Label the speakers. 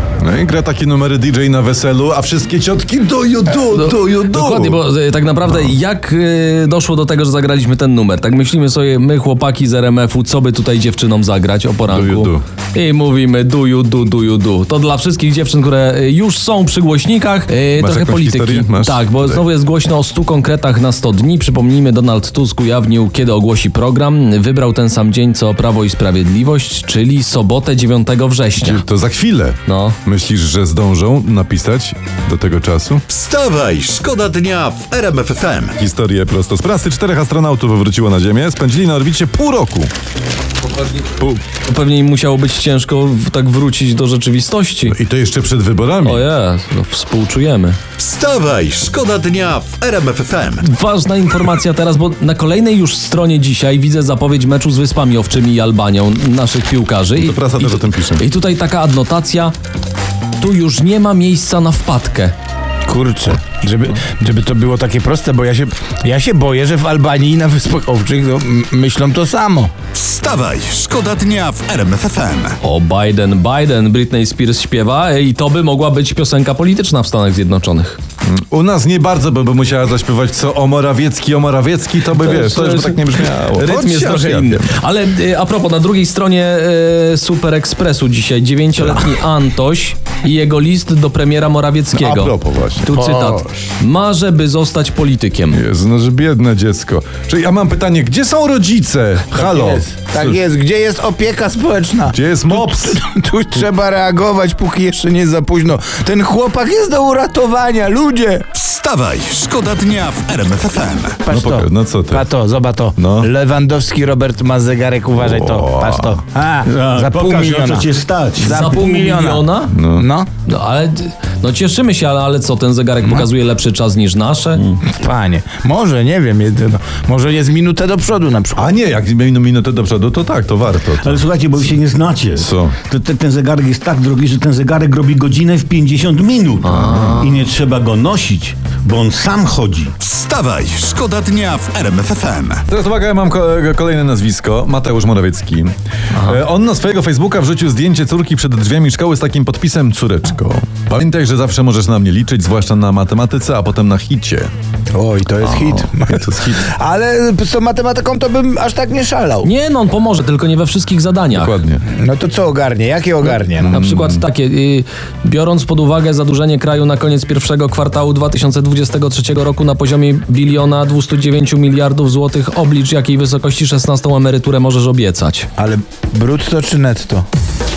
Speaker 1: No i gra takie numery DJ na weselu, a wszystkie ciotki do jo, do, do No. jo, do.
Speaker 2: No, Dokładnie, bo e, tak naprawdę jak e, doszło do tego, że zagraliśmy ten numer? Tak myślimy sobie, my chłopaki z RMF-u, co by tutaj dziewczynom zagrać o
Speaker 1: Do
Speaker 2: poranku?
Speaker 1: you do.
Speaker 2: I mówimy do you do, do you do. To dla wszystkich dziewczyn, które e, już są przy głośnikach, e, trochę
Speaker 1: jakąś
Speaker 2: polityki.
Speaker 1: historię? Masz?
Speaker 2: Tak, bo
Speaker 1: Tutaj.
Speaker 2: znowu jest głośno o 100 konkretach na 100 dni. Przypomnijmy, Donald Tusk ujawnił, kiedy ogłosi program. Wybrał ten sam dzień, co Prawo i Sprawiedliwość, czyli sobotę 9 września.
Speaker 1: To za chwilę.
Speaker 2: No.
Speaker 1: Myślisz, że zdążą napisać do tego czasu?
Speaker 3: Wstawaj, szkoda dnia w RMF FM.
Speaker 1: Historię prosto z prasy. Czterech astronautów wróciło na Ziemię, spędzili na orbicie pół roku. Pół.
Speaker 2: To pewnie im musiało być ciężko w- tak wrócić do rzeczywistości.
Speaker 1: I to jeszcze przed wyborami.
Speaker 2: O jest, no współczujemy.
Speaker 3: Wstawaj, szkoda dnia w RMF FM.
Speaker 2: Ważna informacja teraz, bo na kolejnej już stronie dzisiaj widzę zapowiedź meczu z Wyspami Owczymi i Albanią naszych piłkarzy. I,
Speaker 1: To prasa
Speaker 2: i,
Speaker 1: też o tym pisze.
Speaker 2: I tutaj taka adnotacja, tu już nie ma miejsca na wpadkę.
Speaker 4: Kurczę, żeby, żeby to było takie proste, bo ja się, ja się boję, że w Albanii i na Wyspach Owczych no, m- myślą to samo.
Speaker 3: Wstawaj, szkoda dnia w RMF FM.
Speaker 2: O Biden, Biden, Britney Spears śpiewa e, i to by mogła być piosenka polityczna w Stanach Zjednoczonych.
Speaker 1: U nas nie bardzo, bo by musiała zaśpiewać co o Morawiecki, o Morawiecki, to by wiesz, to już by tak nie brzmiało.
Speaker 2: Rytm
Speaker 1: Chodź
Speaker 2: jest
Speaker 1: się,
Speaker 2: trochę
Speaker 1: ja
Speaker 2: inny.
Speaker 1: wiem.
Speaker 2: Ale e, a propos, na drugiej stronie e, Super Expressu dzisiaj dziewięcioletni Antoś i jego list do premiera Morawieckiego.
Speaker 1: No, Tak. a propos właśnie.
Speaker 2: Tu cytat. Marzę, by zostać politykiem.
Speaker 1: Jezu, no że biedne dziecko. Czyli ja mam pytanie, gdzie są rodzice? Halo.
Speaker 4: Jest, tak jest, gdzie jest opieka społeczna?
Speaker 1: Gdzie jest mops?
Speaker 4: Tu trzeba reagować, póki jeszcze nie za późno. Ten chłopak jest do uratowania, ludzie!
Speaker 3: Wstawaj, szkoda dnia w RMF FM.
Speaker 4: Patrz
Speaker 1: No
Speaker 4: to.
Speaker 1: poka- no co ty?
Speaker 4: Patrz to, zobacz to.
Speaker 1: No.
Speaker 4: Lewandowski Robert ma zegarek, uważaj to. Patrz to. A, no, za pół miliona.
Speaker 5: stać.
Speaker 2: Za pół miliona?
Speaker 4: No. no,
Speaker 2: No ale no cieszymy się, ale, ale co, ten
Speaker 1: No.
Speaker 2: zegarek pokazuje lepszy czas niż nasze?
Speaker 4: panie. Może, nie wiem, jedyno. Może jest minutę do przodu na przykład.
Speaker 1: A nie, jak minę minutę do przodu, to tak, to warto. To.
Speaker 5: Ale słuchajcie, bo wy się nie znacie.
Speaker 1: Co?
Speaker 5: To, te, ten zegarek jest tak drogi, że ten zegarek robi godzinę w 50 minut. I nie trzeba go nosić, bo on sam chodzi.
Speaker 3: Wstawaj, szkoda dnia w RMF FM.
Speaker 1: Teraz uwaga, ja mam ko- kolejne nazwisko. Mateusz Morawiecki. E, On na swojego Facebooka wrzucił zdjęcie córki przed drzwiami szkoły z takim podpisem Córeczko. Pamiętaj, że zawsze możesz na mnie liczyć, zwłaszcza na matematyce, a potem na hicie.
Speaker 4: Oj, to jest hit.
Speaker 1: To jest hit.
Speaker 4: Ale z tą matematyką to bym aż tak nie szalał.
Speaker 2: Nie, no on pomoże, tylko nie we wszystkich zadaniach.
Speaker 1: Dokładnie.
Speaker 4: No to co ogarnie? Jakie ogarnie?
Speaker 2: Na przykład takie, y, biorąc pod uwagę zadłużenie kraju na koniec pierwszego kwartału 2023 roku na poziomie biliona 209 miliardów złotych, oblicz jakiej wysokości 16 emeryturę możesz obiecać.
Speaker 4: Ale brutto czy netto?